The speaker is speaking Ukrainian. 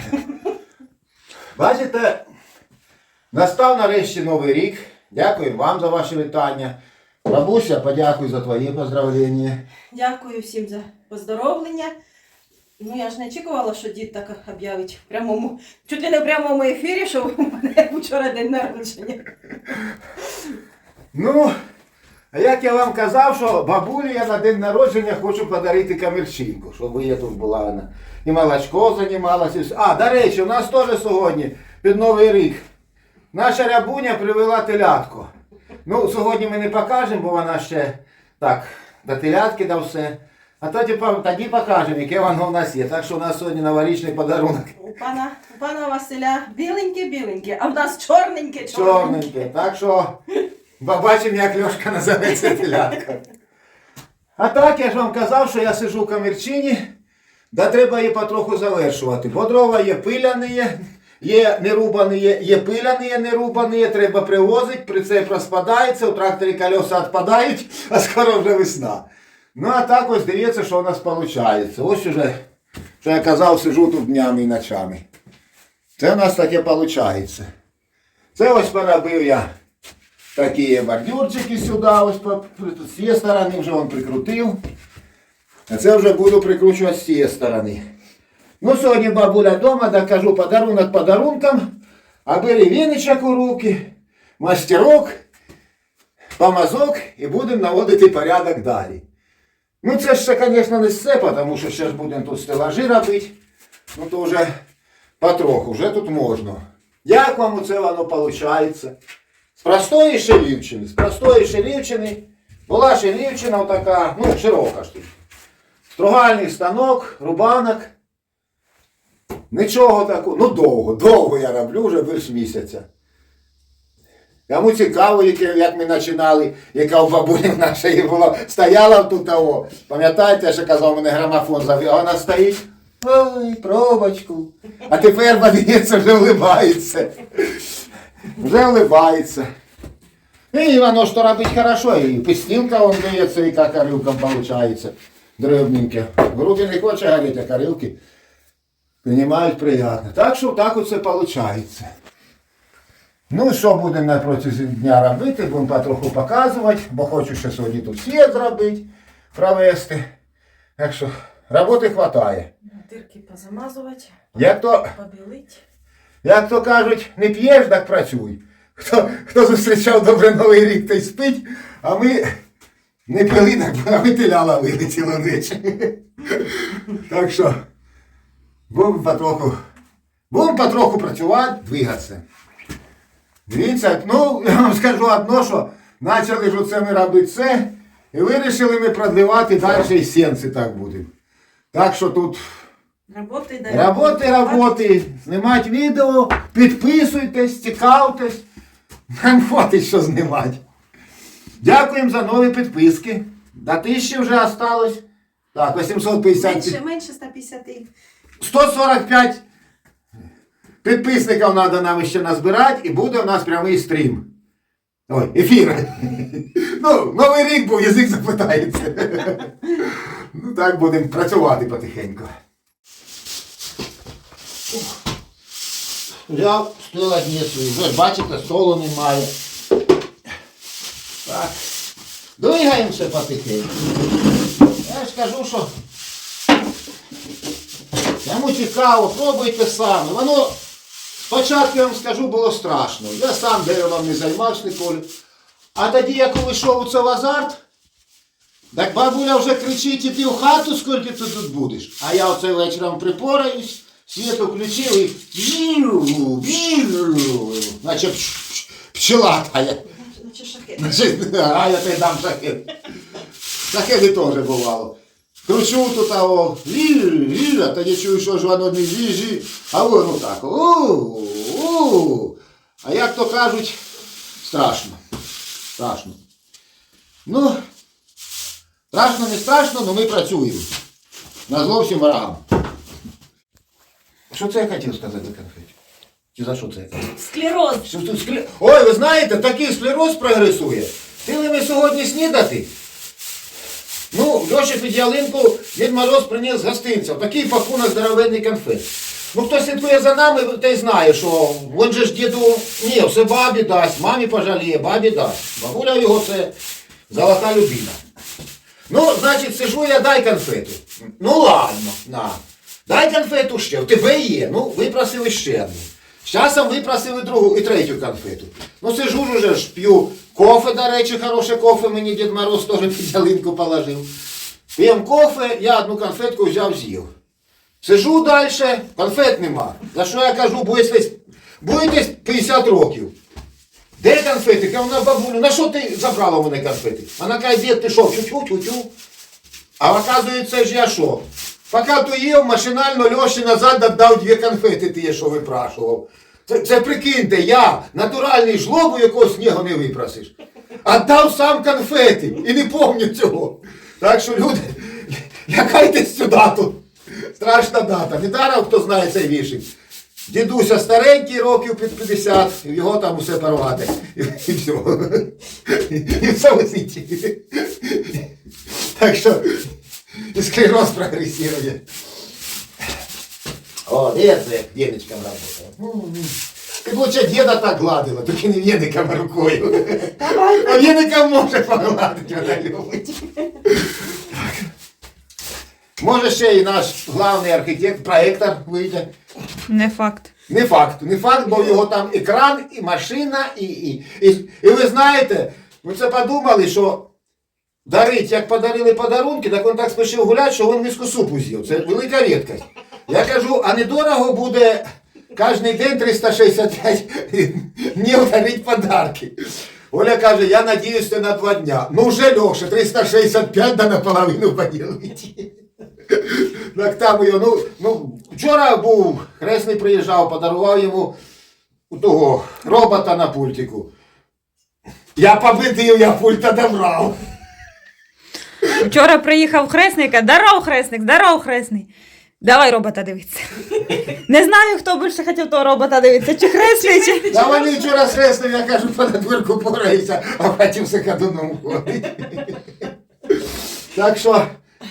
Бачите, настав нарешті новий рік. Дякую вам за ваші вітання. Бабуся, подякуй за твої поздравлення. Дякую всім за поздоровлення. Ну я ж не очікувала, що дід так об'явить в прямому, чуть ли не в прямому ефірі, що у мене вчора день народження. Ну, а як я вам казав, що бабулі я на день народження хочу подарити камерчинку, щоб ви тут була вона. І молочко займалася. А, до речі, у нас теж сьогодні під Новий рік. Наша рябуня привела телятко. Ну, сьогодні ми не покажемо, бо вона ще так, до телятки да все. А тоді, тоді покажемо, яке воно в нас є. Так що у нас сьогодні новорічний подарунок. У пана, у пана Василя біленьке-біленьке, а в нас чорненьке чорненьке. Чорненьке. Так що побачимо, як Льошка називається телятка. А так, я ж вам казав, що я сижу в камірчині, да треба її потроху завершувати. Бо дрова є пиляні, є нерубані, є пиляні, нерубані, треба привозити, при це розпадається, у тракторі колеса відпадають, а скоро вже весна. Ну а так ось дивіться, що у нас виходить. Ось уже, що я казав, сижу тут днями і ночами. Це у нас таке виходить. Це ось поробив я такі бордюрчики сюди, ось по- з цієї сторони вже он прикрутив. А це вже буду прикручувати з цієї сторони. Ну, сьогодні бабуля вдома, да кажу подарунок подарунком, а бери віничок у руки, мастерок, помазок і будемо наводити порядок далі. Ну, це ж ще, звісно, не все, тому що ще будемо тут стелажі робити. Ну, то вже потроху, вже тут можна. Як вам у це воно виходить? З простої шелівчини. З простої шелівчини була шелівчина така, ну, широка ж тут. Стругальний станок, рубанок. Нічого такого. Ну довго, довго я роблю, вже більш місяця. Кому цікаво, як ми починали, яка у бабулі нашої була, стояла тут того. Пам'ятаєте, ще казав, мене грамофон завів, а вона стоїть. Ой, пробочку. А тепер подивіться, вже вливається. Вже вливається. І воно ж то робить хорошо, і пістілка вон дається, і як корилкам виходить. Дрібненьке. Груди не хоче горіти, а корилки приймають приємно. Так що так оце виходить. Ну, що будемо на протязі дня робити, будемо потроху показувати, бо хочу ще сьогодні тут світ зробити, провести. Так що роботи вистачає. Дирки позамазувати, Як то побілити. Як то кажуть, не п'єш, так працюй. Хто, хто зустрічав добре Новий рік, той спить, а ми не пили, а ми теляла вилетіло ночі. Так що будемо потроху, будемо потроху працювати, двигатися. Дивіться, ну, я вам скажу одно, що почали ж оце ми робити це, і вирішили ми продлівати далі і сенси так будемо. Так що тут Роботи дай. Роботи, роботи, знімати відео, підписуйтесь, цікавтесь. Нам хватить що знімати. Дякуємо за нові підписки. До тисячі вже осталось. Так, 850. Менше, менше 150. 145 підписників треба нам ще назбирати і буде у нас прямий стрім. Ой, ефір. Ну, новий рік був, язик запитається. Ну так будемо працювати потихеньку. Взяв свої. Ви ж бачите, соло немає. Так. Двигаємося потихеньку. Я ж кажу, що Кому цікаво, пробуйте самі. Воно спочатку я вам скажу було страшно. Я сам деревом не займався ніколи. А тоді, як увійшов у це в азарт, так бабуля вже кричить, іди в хату, скільки ти тут будеш. А я оце вечором припораюсь, світ включив і віру, віру, наче пч- пч- пчела тая. Наче шахет. Значить, а я тобі дам шахет. Не теж бувало. Кручу тут того, лі, лі, а тоді чую, що ж воно не ліжі, а воно так. У, у. А як то кажуть, страшно. Страшно. Ну, страшно, не страшно, але ми працюємо. На зло всім ворогам. Що це я хотів сказати за конфеті? Чи за що це я казав? Склероз. Що тут скле- Ой, ви знаєте, такий склероз прогресує. Сили ми сьогодні снідати. Ну, Льоші під ялинку Дід Мороз приніс гостинців. Такий пакунок здоровенний конфет. Ну, хто слідкує за нами, той знає, що він же ж діду, ні, все бабі дасть, мамі пожаліє, бабі дасть. Бабуля його це золота людина. Ну, значить, сижу я, дай конфету. Ну ладно, на. Дай конфету ще. У тебе є. Ну, випросили ще одну. З часом випросили другу і третю конфету. Ну, сижу ж уже ж п'ю кофе, до речі, хороше кофе мені Дід Мороз теж під ялинку положив. П'ємо кофе, я одну конфетку взяв з'їв. Сижу далі, конфет нема. За що я кажу, будете 50 років. Де конфети? Кажу, на бабулю, на що ти забрала у мене конфети? Вона каже, дід, ти що, тю-тю, тю-тю. А оказується ж я що? Поки то їв, машинально Льоші назад віддав дві конфети, ти є, що випрашував. Це, це прикиньте, я, натуральний жлоб, у якого снігу не випросиш. Отдав сам конфети і не пам'ятаю цього. Так що, люди, лякайтесь цю дату. Страшна дата. Недаром, хто знає цей віршик. Дідуся старенький, років під 50, його там усе порвати. І, і все. І все висить. Так що і склероз прогресує. О, де це як веничком работає. Ти б лучше діда так гладила, тільки не веником, а рукою. А веником може погладити, вона любить. Може ще і наш главний архітектор, проектор вийде. Не факт. Не факт, не факт, бо його там екран, і машина, і. І, і, і ви знаєте, ми це подумали, що дарить, як подарили подарунки, так він так спішив гуляти, що він миску супу з'їв. Це велика рідкость. Я кажу, а недорого буде кожен день 365 днів дарить подарки. Оля каже, я надіюсь, ти на два дня. Ну вже Льоша, 365 да наполовину поділити. Так там його, ну, ну, вчора був, хресний приїжджав, подарував йому у того робота на пультику. Я побитив, я пульта добрав. Вчора приїхав хресник, а даров хресник, даров хресний. Давай робота дивитися. Не знаю, хто більше хотів того робота дивитися, чи хресний, чи. Та вони вчора з я кажу, по надвірку пораюся, а потім все кадуном ходить. Так що,